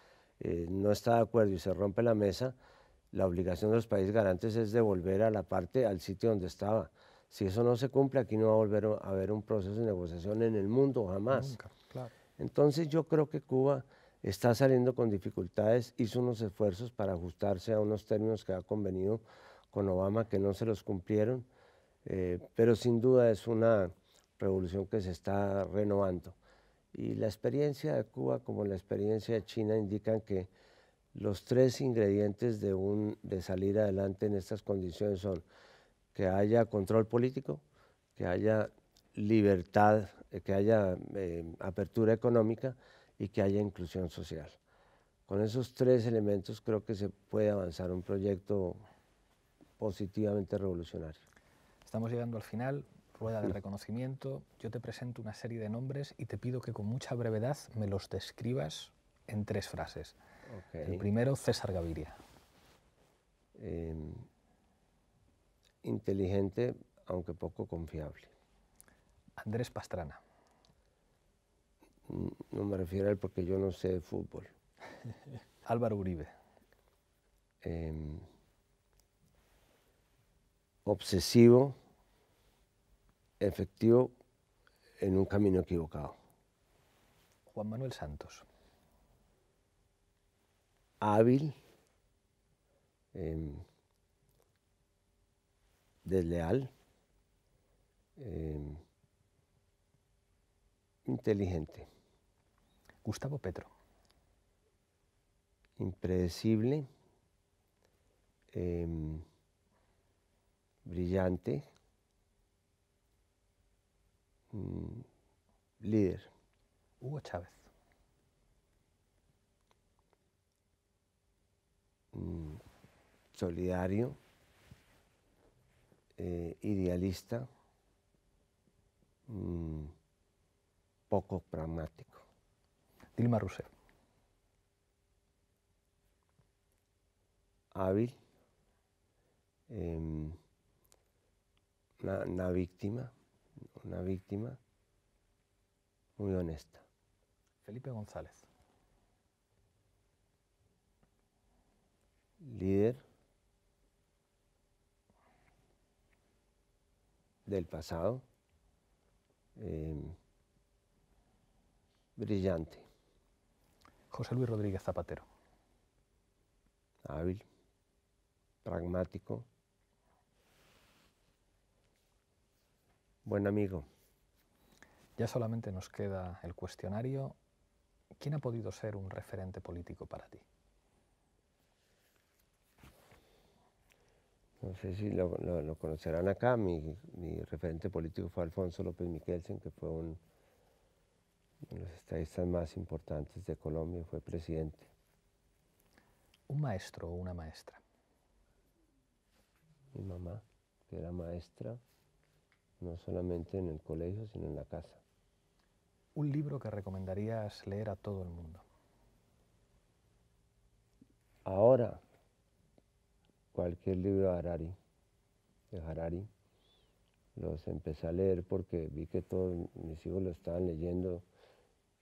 eh, no está de acuerdo y se rompe la mesa, la obligación de los países garantes es devolver a la parte al sitio donde estaba. Si eso no se cumple, aquí no va a volver a haber un proceso de negociación en el mundo, jamás. Entonces yo creo que Cuba está saliendo con dificultades, hizo unos esfuerzos para ajustarse a unos términos que ha convenido con Obama que no se los cumplieron, eh, pero sin duda es una revolución que se está renovando. Y la experiencia de Cuba como la experiencia de China indican que los tres ingredientes de, un, de salir adelante en estas condiciones son que haya control político, que haya libertad, eh, que haya eh, apertura económica y que haya inclusión social. Con esos tres elementos creo que se puede avanzar un proyecto positivamente revolucionario. Estamos llegando al final, rueda de reconocimiento. Yo te presento una serie de nombres y te pido que con mucha brevedad me los describas en tres frases. El primero, César Gaviria. Em, inteligente, aunque poco confiable. Andrés Pastrana. No me refiero a él porque yo no sé de fútbol. Álvaro Uribe. Em, obsesivo, efectivo, en un camino equivocado. Juan Manuel Santos. Hábil, em, desleal, em, inteligente. Gustavo Petro. Impredecible, em, brillante, mm, líder. Hugo Chávez. mm, solidario, eh, idealista, mm, poco pragmático. Dilma Rousseff. Hábil, em, una víctima, una víctima muy honesta. Felipe González. Líder del pasado, em, brillante. José Luis Rodríguez Zapatero. Hábil, pragmático, buen amigo. Ya solamente nos queda el cuestionario. ¿Quién ha podido ser un referente político para ti? No sé si lo, conocerán acá, mi, referente político fue Alfonso López Miquelsen, que fue uno de los estadistas más importantes de Colombia, fue presidente. ¿Un maestro o una maestra? Mi mamá, que era maestra, no solamente en el colegio, sino en la casa. Un libro que recomendarías leer a todo el mundo. Ahora, cualquier libro de Harari, de Harari, los empecé a leer porque vi que todos mis hijos lo estaban leyendo